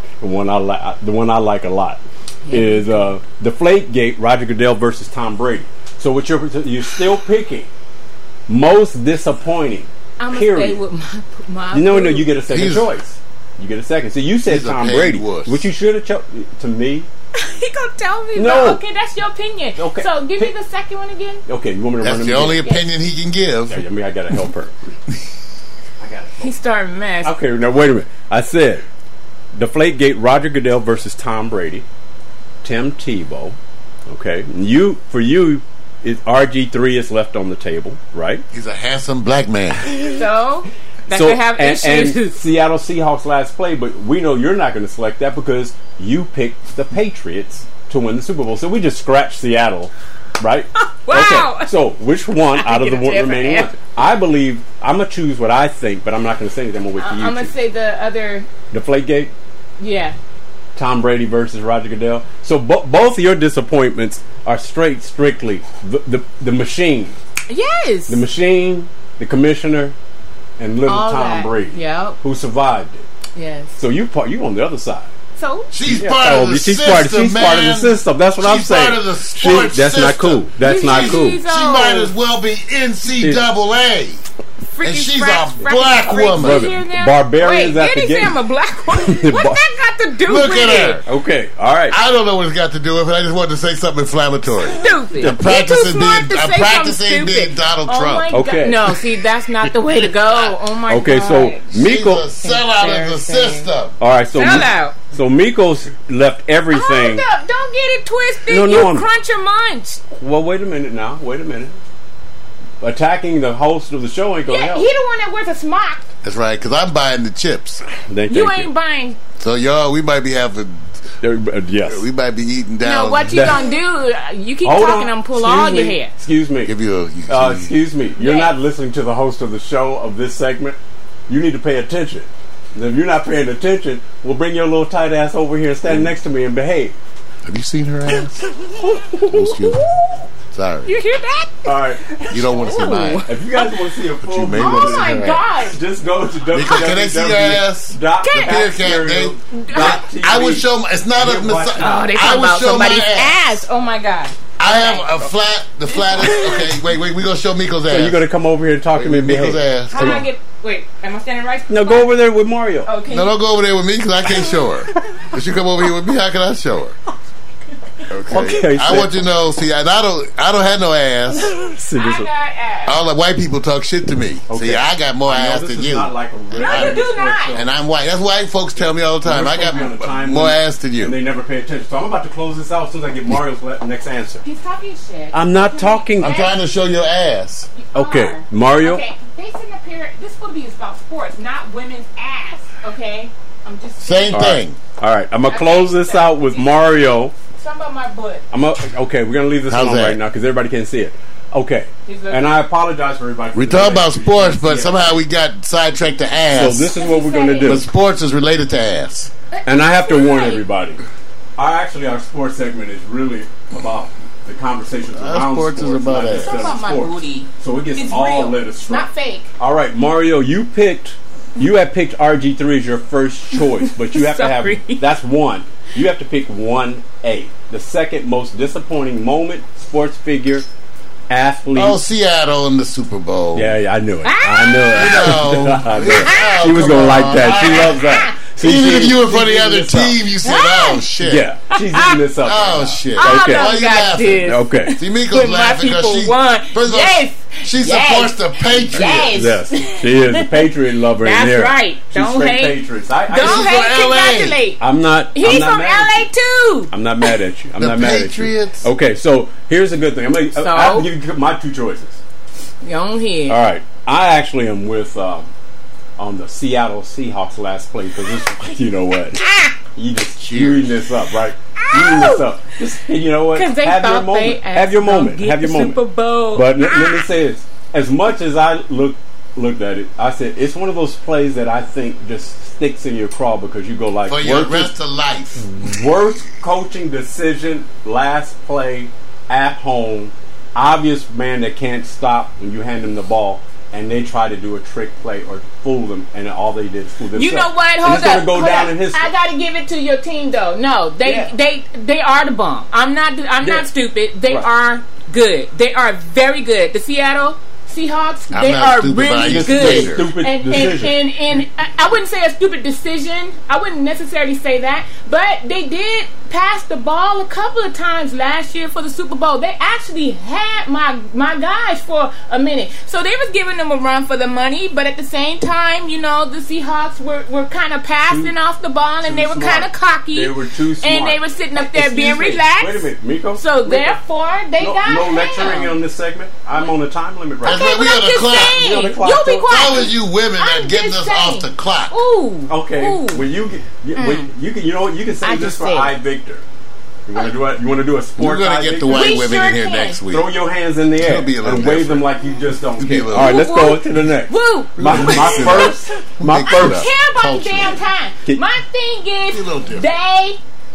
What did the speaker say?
the one I like, the one I like a lot is uh, the Gate Roger Goodell versus Tom Brady. So what you're you're still picking most disappointing. I'm gonna period. stay with my my. you know, no, you get a second He's- choice. You get a second. So you said He's a Tom paid Brady, wuss. which you should have chosen. To me, He gonna tell me? No. No. Okay, that's your opinion. Okay. So give me the second one again. okay, you want me to That's run the him only again? opinion he can give. I mean, I gotta help her. I gotta. He started mess. Okay, now wait a minute. I said Deflategate Roger Goodell versus Tom Brady, Tim Tebow. Okay, you for you, is RG three is left on the table, right? He's a handsome black man. So that could have and, issues. and Seattle Seahawks last play, but we know you're not going to select that because you picked the Patriots to win the Super Bowl. So we just scratched Seattle, right? Wow. Okay, so which one out of get the a one different remaining answer. ones? I believe I'm gonna choose what I think, but I'm not going to say anything. I'm going to wait for you. I'm gonna to. Uh, say the other. Deflategate. Yeah. Tom Brady versus Roger Goodell. So bo- both of your disappointments are straight, strictly the the, the machine, Yes. the machine, the commissioner, and little All Tom that. Brady, Yep. who survived it. Yes. So you part you on the other side. Oh, So She's part of the she's system, part, she's man. part of the system. That's what I'm She's saying. part of the She- sports that's not system. cool. That's not She's- cool. She might as well be NCAA. freaking and she's Frank's- a Frank's black Frank's woman. here Brother, now? barbarians Wait, at did the he say gate. I'm a black woman? Bar- What that got to do Look with at it? her. Okay, all right. I don't know what it's got to do with it. I just wanted to say something inflammatory. Stupid. You're practicing too smart being- to I'm say practicing something being stupid. Donald oh Trump. My Okay. God. No, see, that's not the way to go. Oh my okay, God. so She's a Miko. sellout of the Embarrassing. system. All right, so Sell out. Oh, so Miko's left everything. Hold up! Don't get it twisted. No, no, you I'm- crunch or munch. Well, wait a minute now. Wait a minute. Attacking the host of the show ain't gonna Yeah, help. he the one that wears a smock. That's right, because I'm buying the chips. Thank- You thank ain't buying. So y'all, we might be having, There- uh, yes. we might be eating down. No, what you that- gonna do? uh, You keep Hold talking on. and pull Excuse all me. your hair. Excuse me. Give you a. You, Uh, excuse me, you're Yeah. not listening to the host of the show of this segment. You need to pay attention. And If you're not paying attention, we'll bring your little tight ass over here and Mm. stand next to me and behave. Have you seen her ass? Excuse me. Sorry, You hear that? All right. you don't want to see mine. If you guys want to see a full may view, want Oh This is my her God! just go to Can they see your ass? Beer can, they- www.thebackstereo.tv. I would show. my- It's not a. You're watching. misa- Oh, they I talking would about show my somebody's ass. ass. Oh my God! I have a flat. The flattest. Okay, wait, wait. We gonna show Miko's ass. So you're gonna come over here and talk to me and Miko's behave. ass. How do I get? Wait, am I standing right? Oh, No, go over there with Mario. Okay. No, don't go over there with me because I can't show her. If she come over here with me, how can I show her? Okay. Okay, I so- want you to know. See, and I don't. I don't have no ass. See, I this got is- ass. All the white people talk shit to me. Okay. See, I got more No, ass this than is you. not like a real- No, you do not. and I'm white. That's why folks tell me all the time. We're I got supposed to be on a time more limit, ass than And they you. never pay attention. So I'm about to close this out as soon as I get Mario's le- next answer. He's talking shit. I'm not talking. I'm trying to show your ass. Okay, Are. Mario. Okay, they send up here. This would be about sports, not women's ass. Okay, I'm just Same All right. thing. All right, I'm gonna close this out with Mario. Something about my butt. I'm a, okay. We're gonna leave this How's alone that? right now because everybody can't see it. Okay, He's looking- and I apologize for everybody. for We the talk delay. about sports, but Yeah. somehow we got sidetracked to So ass. this is what we're gonna do, but sports is related to ass. and I have to warn everybody. Our actually our sports segment is really about the conversations Our around Uh, sports is about not us. just Something about my sports. booty. So it gets It's all real. led It's astray. not fake. All right, Mario, you picked. You have picked RG3 as your first choice, but you have to Sorry. have that's one. You have to pick one A. The second most disappointing moment, sports figure, athlete. Oh, Seattle in the Super Bowl. yeah, yeah, I knew it. Ah! I knew it. No. I knew it. Oh, She was come gonna on. like that. She loves that. See, Even she- if you were she's for the eating other this up. team, you said, "Oh shit." Yeah, she's eating this up. Oh shit. All Okay. of Why them you got laughing? this. Okay. See, Miko's But my laughing because people she. won. First of all, Yes. She Yes. supports the Patriots. Yes. Yes, she is a Patriot lover in That's there. right. She's Don't straight hate. Patriots. I, I, Don't from hate. LA. Congratulate. I'm not. He's I'm not from mad at you. LA too. I'm not mad at you. I'm The not mad Patriots. at you. Okay, so here's a good thing. I'm gonna, So? I have to give you my two choices. Go on here. All right, I actually am with um, on the Seattle Seahawks last play because this, you know what, Ah, you just chewing this up, right? Chewing this up. Just, you know what? Because they have your thought moment. they have your asked them moment. to get Have your the moment. Super Bowl. Ah! But let- let me say this: as much as I look looked at it, I said it's one of those plays that I think just sticks in your craw because you go like, For your "Work this rest of life. Worst coaching decision, last play at home. Obvious man that can't stop when you hand him the ball, and they try to do a trick play or fool them, and all they did is fool themselves. You know what? And Hold it's up. gonna go Hold down up. in history. I gotta give it to your team though. No, they Yeah. they they are the bomb. I'm not I'm Yeah. not stupid. They Right. are good. They are very good. The Seattle Seahawks, I'm they not are stupid, but I really used to good. be. stupid And, and, decision. and and I I wouldn't say a stupid decision. I wouldn't necessarily say that, but they did pass the ball a couple of times last year for the Super Bowl. They actually had my my guys for a minute, so they was giving them a run for the money. But at the same time, you know, the Seahawks were, were kind of passing off the ball, and too they were smart. kind of cocky. They were too smart. and they were sitting up there Excuse being me. relaxed. Wait a minute, Miko. So Miko. therefore, they no, got no him. lecturing on this segment. I'm on a time limit right That's now. right. Okay, We but on the I'm just clock. saying, We on the clock. you'll be So- quiet. How is you women I'm not getting us just off the saying. clock? Ooh. Okay, Ooh. Mm. when you get, you, when you can, you know what? You can say I this just for said. I Victor. You want to do it? You want to do a We're sport? gonna I get the Victor? white We women sure in here can. next week. Throw your hands in the air It'll be a little and wave them like you just don't be a care. All little right, let's go different. to the next. Woo. My, my first, my Pick it I first. up. care about Culture. the damn time. Get- My thing Be a little is, different. they